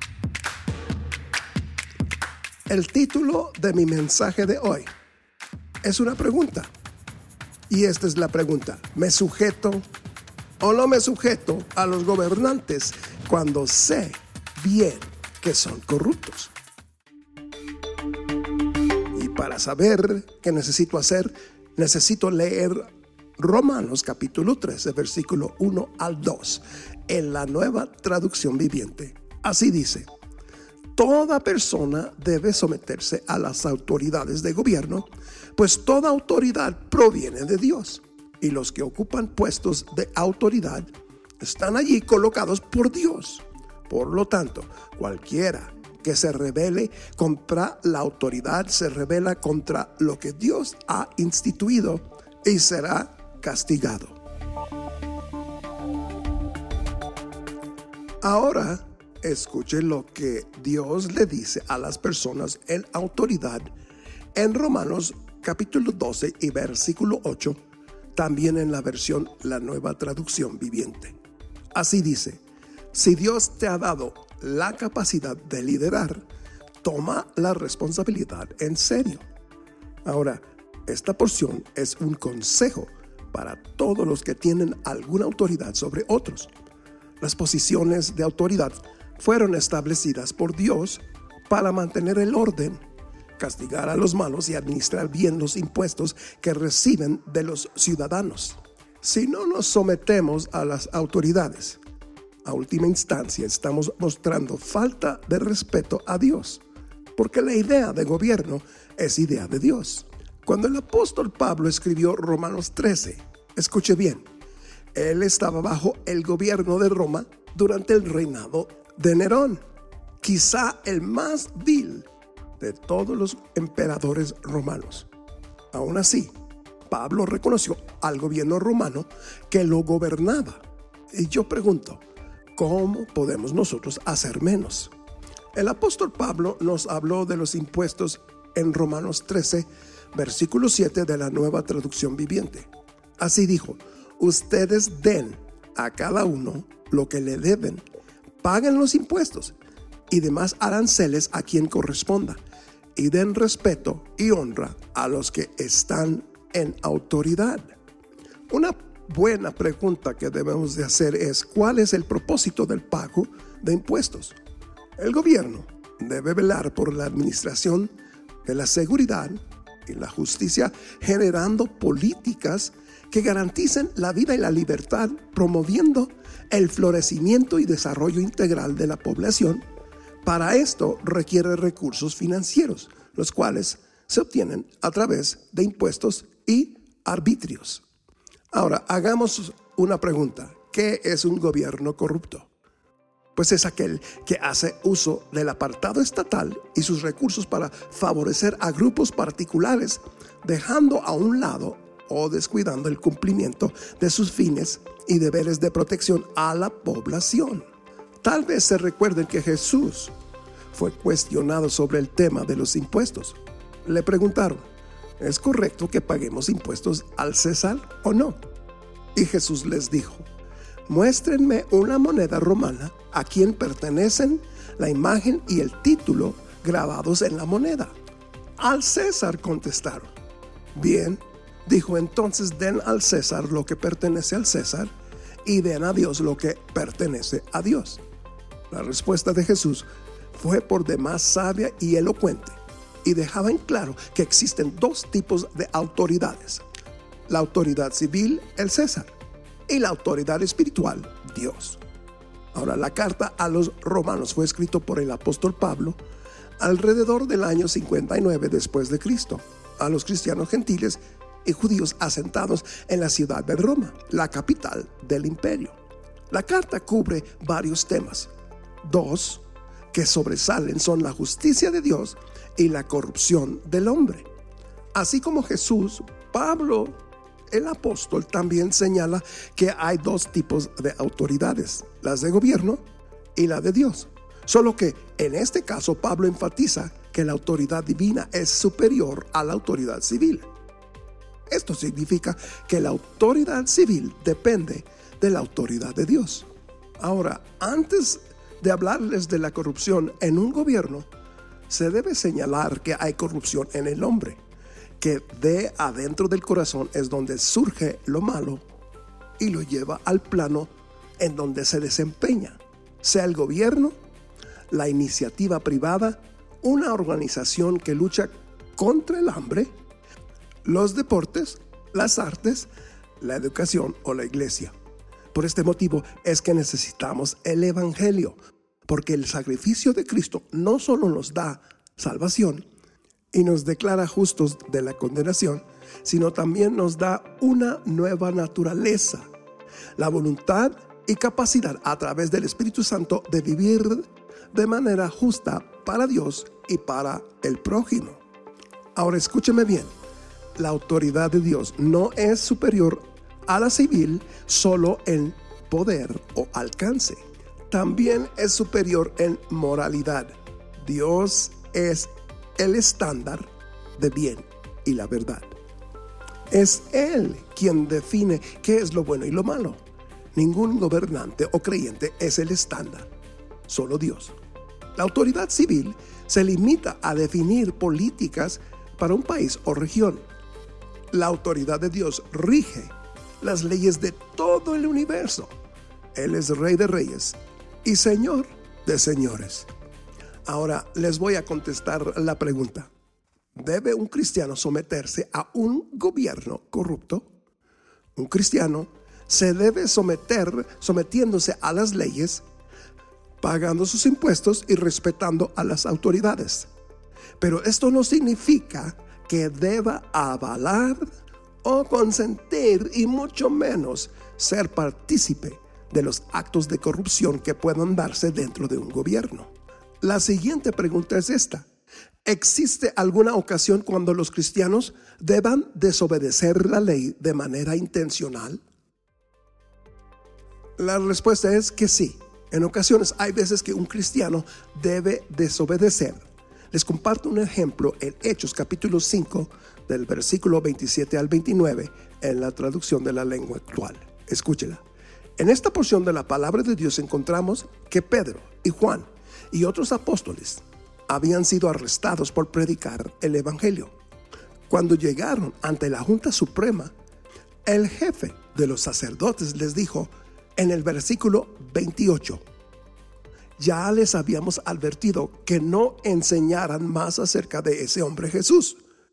El título de mi mensaje de hoy es una pregunta. Y esta es la pregunta. ¿Me sujeto o no me sujeto a los gobernantes cuando sé bien que son corruptos? Saber qué necesito hacer, necesito leer Romanos capítulo 13, versículo 1 al 2, en la nueva traducción viviente. Así dice toda persona debe someterse a las autoridades de gobierno, pues toda autoridad proviene de Dios. Y los que ocupan puestos de autoridad están allí colocados por Dios. Por lo tanto, cualquiera que se rebele contra la autoridad se revela contra lo que Dios ha instituido y será castigado. Ahora escuche lo que Dios le dice a las personas en autoridad en Romanos capítulo 12 y versículo 8, también en la versión La Nueva Traducción Viviente. Así dice, si Dios te ha dado la capacidad de liderar, toma la responsabilidad en serio. Ahora, esta porción es un consejo para todos los que tienen alguna autoridad sobre otros. Las posiciones de autoridad fueron establecidas por Dios para mantener el orden, castigar a los malos y administrar bien los impuestos que reciben de los ciudadanos. Si no nos sometemos a las autoridades, a última instancia estamos mostrando falta de respeto a Dios, porque la idea de gobierno es idea de Dios. Cuando el apóstol Pablo escribió Romanos 13, escuche bien, él estaba bajo el gobierno de Roma durante el reinado de Nerón, quizá el más vil de todos los emperadores romanos. Aún así, Pablo reconoció al gobierno romano que lo gobernaba. Y yo pregunto, ¿cómo podemos nosotros hacer menos? El apóstol Pablo nos habló de los impuestos en Romanos 13, versículo 7 de la nueva traducción viviente. Así dijo, ustedes den a cada uno lo que le deben paguen los impuestos y demás aranceles a quien corresponda y den respeto y honra a los que están en autoridad. Una buena pregunta que debemos de hacer es ¿cuál es el propósito del pago de impuestos? El gobierno debe velar por la administración de la seguridad y la justicia generando políticas que garanticen la vida y la libertad, promoviendo el florecimiento y desarrollo integral de la población. Para esto requiere recursos financieros, los cuales se obtienen a través de impuestos y arbitrios. Ahora, hagamos una pregunta. ¿Qué es un gobierno corrupto? Pues es aquel que hace uso del apartado estatal y sus recursos para favorecer a grupos particulares, dejando a un lado o descuidando el cumplimiento de sus fines y deberes de protección a la población. Tal vez se recuerden que Jesús fue cuestionado sobre el tema de los impuestos. Le preguntaron, ¿es correcto que paguemos impuestos al César o no? Y Jesús les dijo, muéstrenme una moneda romana a quien pertenecen la imagen y el título grabados en la moneda. Al César contestaron. Bien, Dijo entonces, den al César lo que pertenece al César y den a Dios lo que pertenece a Dios. La respuesta de Jesús fue por demás sabia y elocuente y dejaba en claro que existen dos tipos de autoridades. La autoridad civil, el César, y la autoridad espiritual, Dios. Ahora, la carta a los romanos fue escrito por el apóstol Pablo alrededor del año 59 después de Cristo a los cristianos gentiles y judíos asentados en la ciudad de Roma, la capital del imperio. La carta cubre varios temas. Dos que sobresalen son la justicia de Dios y la corrupción del hombre. Así como Jesús, Pablo, el apóstol, también señala que hay dos tipos de autoridades, las de gobierno y la de Dios. Solo que en este caso Pablo enfatiza que la autoridad divina es superior a la autoridad civil. Esto significa que la autoridad civil depende de la autoridad de Dios. Ahora, antes de hablarles de la corrupción en un gobierno, se debe señalar que hay corrupción en el hombre, que de adentro del corazón es donde surge lo malo y lo lleva al plano en donde se desempeña, sea el gobierno, la iniciativa privada, una organización que lucha contra el hambre, los deportes, las artes, la educación o la iglesia. Por este motivo es que necesitamos el Evangelio, porque el sacrificio de Cristo no solo nos da salvación y nos declara justos de la condenación, sino también nos da una nueva naturaleza, la voluntad y capacidad a través del Espíritu Santo de vivir de manera justa para Dios y para el prójimo. Ahora escúcheme bien, la autoridad de Dios no es superior a la civil solo en poder o alcance. También es superior en moralidad. Dios es el estándar de bien y la verdad. Es Él quien define qué es lo bueno y lo malo. Ningún gobernante o creyente es el estándar, solo Dios. La autoridad civil se limita a definir políticas para un país o región. La autoridad de Dios rige las leyes de todo el universo. Él es rey de reyes y señor de señores. Ahora les voy a contestar la pregunta. ¿Debe un cristiano someterse a un gobierno corrupto? Un cristiano se debe someter sometiéndose a las leyes, pagando sus impuestos y respetando a las autoridades. Pero esto no significa que deba avalar o consentir y mucho menos ser partícipe de los actos de corrupción que puedan darse dentro de un gobierno. La siguiente pregunta es esta. ¿Existe alguna ocasión cuando los cristianos deban desobedecer la ley de manera intencional? La respuesta es que sí. En ocasiones hay veces que un cristiano debe desobedecer. Les comparto un ejemplo en Hechos capítulo 5 del versículo 27 al 29 en la traducción de la lengua actual. Escúchela. En esta porción de la palabra de Dios encontramos que Pedro y Juan y otros apóstoles habían sido arrestados por predicar el Evangelio. Cuando llegaron ante la Junta Suprema, el jefe de los sacerdotes les dijo en el versículo 28, ya les habíamos advertido que no enseñaran más acerca de ese hombre Jesús